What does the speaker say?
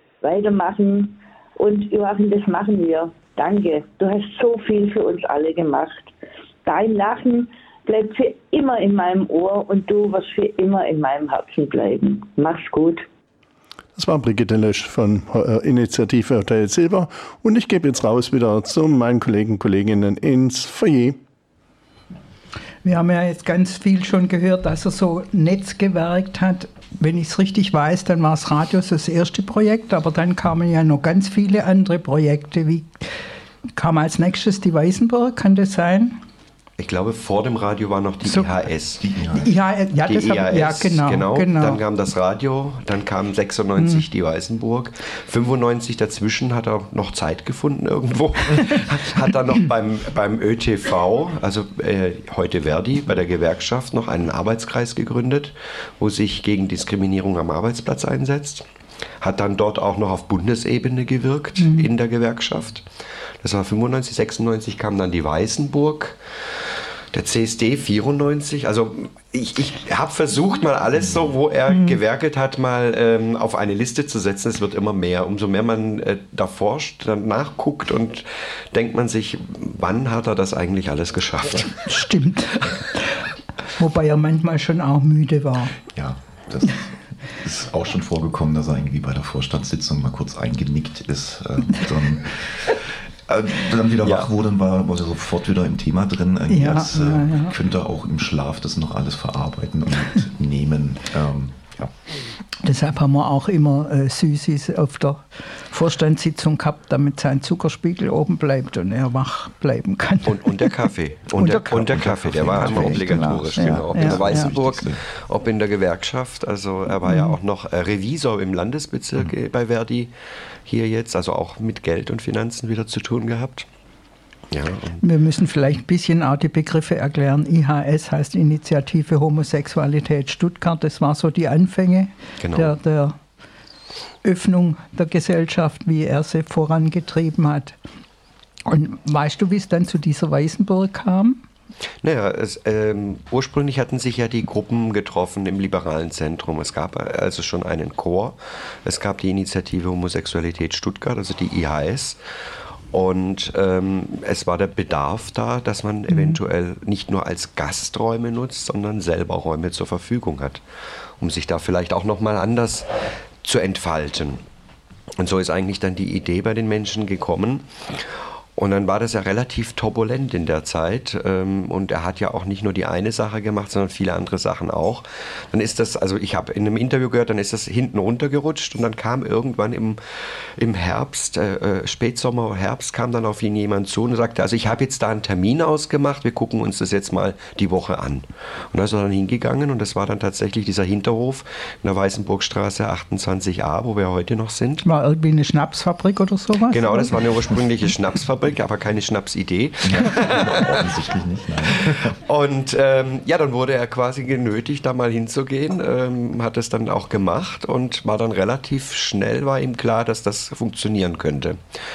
weitermachen und Joachim, das machen wir. Danke. Du hast so viel für uns alle gemacht. Dein Lachen bleibt für immer in meinem Ohr und du wirst für immer in meinem Herzen bleiben. Mach's gut. Das war Brigitte Lösch von äh, Initiative Hotel Silber. Und ich gebe jetzt raus wieder zu meinen Kollegen und Kolleginnen ins Foyer. Wir haben ja jetzt ganz viel schon gehört, dass er so Netz gewerkt hat wenn ich es richtig weiß, dann war es Radios das erste Projekt, aber dann kamen ja noch ganz viele andere Projekte. Wie kam als nächstes die Weißenburg? Kann das sein? Ich glaube, vor dem Radio war noch die so, IHS. Die IHS. Ja, ja, die das IHS, ja genau, genau, genau, Dann kam das Radio, dann kam 96 hm. die Weißenburg. 95 dazwischen hat er noch Zeit gefunden irgendwo. hat er noch beim, beim ÖTV, also äh, heute Verdi, bei der Gewerkschaft noch einen Arbeitskreis gegründet, wo sich gegen Diskriminierung am Arbeitsplatz einsetzt. Hat dann dort auch noch auf Bundesebene gewirkt mhm. in der Gewerkschaft. Das war 95, 96 kam dann die Weißenburg der CSD 94. Also ich, ich habe versucht, mal alles so, wo er mhm. gewerkelt hat, mal ähm, auf eine Liste zu setzen. Es wird immer mehr. Umso mehr man äh, da forscht, dann nachguckt und denkt man sich, wann hat er das eigentlich alles geschafft? Stimmt. Wobei er manchmal schon auch müde war. Ja, das ist auch schon vorgekommen, dass er irgendwie bei der Vorstandssitzung mal kurz eingenickt ist. Äh, dann äh, dann wieder ja. wach wurde, dann war, war sofort wieder im Thema drin. Ja, als, äh, ja, könnte auch im Schlaf das noch alles verarbeiten und nehmen. Ähm, ja. Deshalb haben wir auch immer äh, Süßis auf der Vorstandssitzung gehabt, damit sein Zuckerspiegel oben bleibt und er wach bleiben kann. Und, und der Kaffee. Und, und, der, der, und der Kaffee, der war immer obligatorisch. Genau. genau. Ob ja, in der Weißenburg, ja. ob in der Gewerkschaft. Also er war mhm. ja auch noch äh, Revisor im Landesbezirk mhm. bei Verdi hier jetzt, also auch mit Geld und Finanzen wieder zu tun gehabt. Ja, Wir müssen vielleicht ein bisschen auch die Begriffe erklären. IHS heißt Initiative Homosexualität Stuttgart. Das war so die Anfänge genau. der, der Öffnung der Gesellschaft, wie er sie vorangetrieben hat. Und weißt du, wie es dann zu dieser Weißenburg kam? Naja, es, ähm, ursprünglich hatten sich ja die Gruppen getroffen im liberalen Zentrum. Es gab also schon einen Chor. Es gab die Initiative Homosexualität Stuttgart, also die IHS. Und ähm, es war der Bedarf da, dass man mhm. eventuell nicht nur als Gasträume nutzt, sondern selber Räume zur Verfügung hat, um sich da vielleicht auch nochmal anders zu entfalten. Und so ist eigentlich dann die Idee bei den Menschen gekommen. Und dann war das ja relativ turbulent in der Zeit. Ähm, und er hat ja auch nicht nur die eine Sache gemacht, sondern viele andere Sachen auch. Dann ist das, also ich habe in einem Interview gehört, dann ist das hinten runtergerutscht und dann kam irgendwann im, im Herbst, äh, äh Spätsommer, Herbst, kam dann auf ihn jemand zu und sagte, also ich habe jetzt da einen Termin ausgemacht, wir gucken uns das jetzt mal die Woche an. Und da ist er dann hingegangen und das war dann tatsächlich dieser Hinterhof in der Weißenburgstraße 28a, wo wir heute noch sind. War irgendwie eine Schnapsfabrik oder sowas? Genau, das war eine ursprüngliche Schnapsfabrik. Schnapsfabrik, aber keine Schnapsidee. Ja, offensichtlich nicht, nein. Und ähm, ja, dann wurde er quasi genötigt, da mal hinzugehen, ähm, hat es dann auch gemacht und war dann relativ schnell, war ihm klar, dass das funktionieren könnte.